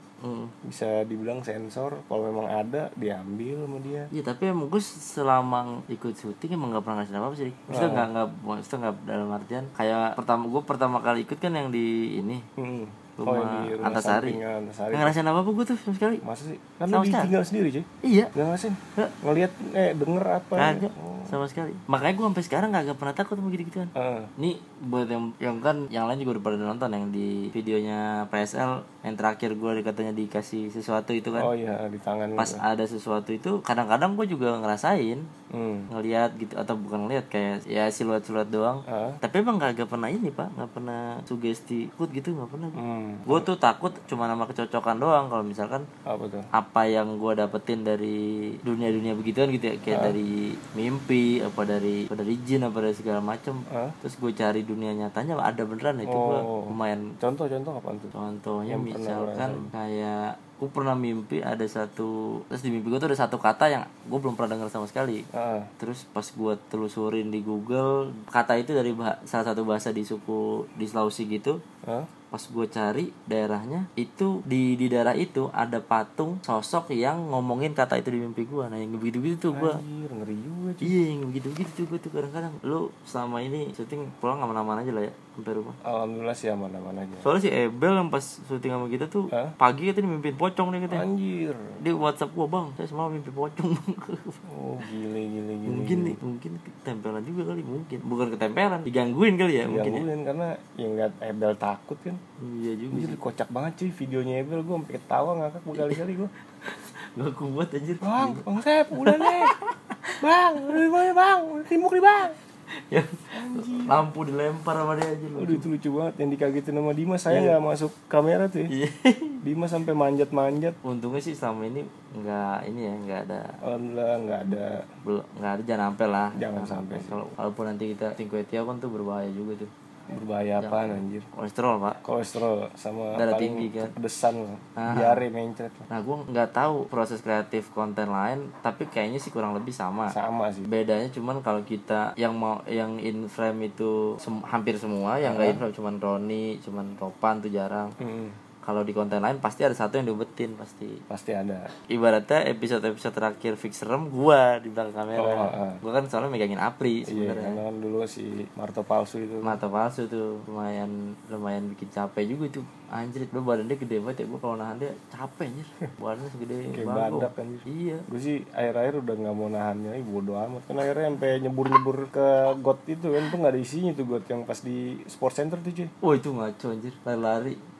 Mm. Bisa dibilang sensor kalau memang ada diambil sama dia. Iya tapi emang gue selama ikut syuting emang gak pernah ngerasain apa-apa sih Dik. Maksudnya nggak nggak maksudnya nggak dalam artian Kayak pertama gue pertama kali ikut kan yang di ini Hmm. rumah, yang di rumah Antasari. samping Antasari. Nggak ngerasain apa apa gue tuh sama sekali. Masa sih? Kan Sama lu sekali. ditinggal sendiri, cuy. Iya. Gak ngerasain? Nggak. Ngeliat, eh, denger apa? Kagak Oh. sama sekali. Makanya gue sampai sekarang kagak pernah takut sama gitu-gituan. Eh, Ini buat yang, yang kan yang lain juga udah pada nonton yang di videonya PSL yang terakhir gue katanya dikasih sesuatu itu kan. oh iya, di tangan lu. Pas ada sesuatu itu kadang-kadang gue juga ngerasain Hmm. ngelihat gitu atau bukan ngelihat kayak ya siluet-siluet doang. Ah. Tapi emang kagak pernah ini pak, nggak pernah sugesti ikut gitu nggak pernah. Hmm. Gue tuh takut cuma nama kecocokan doang kalau misalkan Apa tuh? apa yang gue dapetin dari dunia-dunia begituan gitu ya kayak Ah. dari mimpi apa dari apa dari jin apa dari segala macem Ah. terus gue cari dunia nyatanya ada beneran itu gua Oh. lumayan Contoh-contoh apaan tuh? contohnya misalkan kayak gue pernah mimpi ada satu terus di mimpi gue tuh ada satu kata yang gue belum pernah dengar sama sekali Ah, terus pas gue telusurin di Google kata itu dari bah- salah satu bahasa di suku di Sulawesi gitu ah, pas gue cari daerahnya itu di di daerah itu ada patung sosok yang ngomongin kata itu di mimpi gue nah yang begitu begitu tuh gue anjir, ngeri juga, cuy. iya yang begitu begitu tuh gue tuh kadang-kadang lu selama ini syuting pulang aman-aman aja lah ya sampai rumah Alhamdulillah sih aman-aman aja. soalnya si Ebel yang pas syuting sama kita tuh Hah? pagi itu mimpiin pocong nih katanya Anjir. di WhatsApp gue bang saya semalam mimpi pocong Bang." Oh, gile, gile, gile. mungkin nih mungkin ketempelan juga kali mungkin bukan ketempelan digangguin kali ya mungkin ya Gangguin karena yang lihat Ebel takut kan. iya juga Anjir, kocak banget cuy videonya Ebel gue sampai ketawa ngakak berkali-kali Iya. gue. gak kuat anjir Bang, Bang Sep, udah nih. Bang, udah dimana bang? Udah timuk nih bang. yang lampu dilempar sama dia aja lu Aduh itu lucu banget yang dikagetin sama Dimas saya nggak masuk kamera tuh. Ya. Iya. Dimas sampai manjat-manjat. untungnya sih selama ini nggak ini ya nggak ada Alhamdulillah nggak ada. belum nggak ada jangan sampai lah Jangan sampai kalau walaupun nanti kita tingkuetia kan tuh berbahaya juga tuh berbahaya apaan anjir. kolesterol pak Kolesterol sama Darah paling tinggi, kan? kepedesan lah. Diare mencret lah. nah gue nggak tahu proses kreatif konten lain tapi kayaknya sih kurang lebih sama Sama sih. bedanya cuman kalau kita yang mau yang in frame itu sem- hampir semua yang nggak in frame cuman Roni cuman Ropan tuh jarang Mm, kalau di konten lain pasti ada satu yang diubetin pasti pasti ada. ibaratnya episode-episode terakhir fix serem gua di belakang kamera. Oh, ah. Gua kan soalnya megangin Apri Iya, sebenarnya. karena kan dulu si Marto palsu itu. Mata palsu tuh lumayan lumayan bikin capek juga tuh. Anjir, lu badannya gede banget ya. Gua kalau nahan dia capek anjir. Badannya segede Kayak bangku. badak anjir. Iya. Gue sih air-air udah nggak mau nahannya, ih bodo amat. Kan akhirnya sampai nyebur-nyebur ke got itu kan, tuh nggak ada isinya tuh got yang pas di sport center tuh cuy. Wah, Oh, itu ngaco anjir. Lari-lari.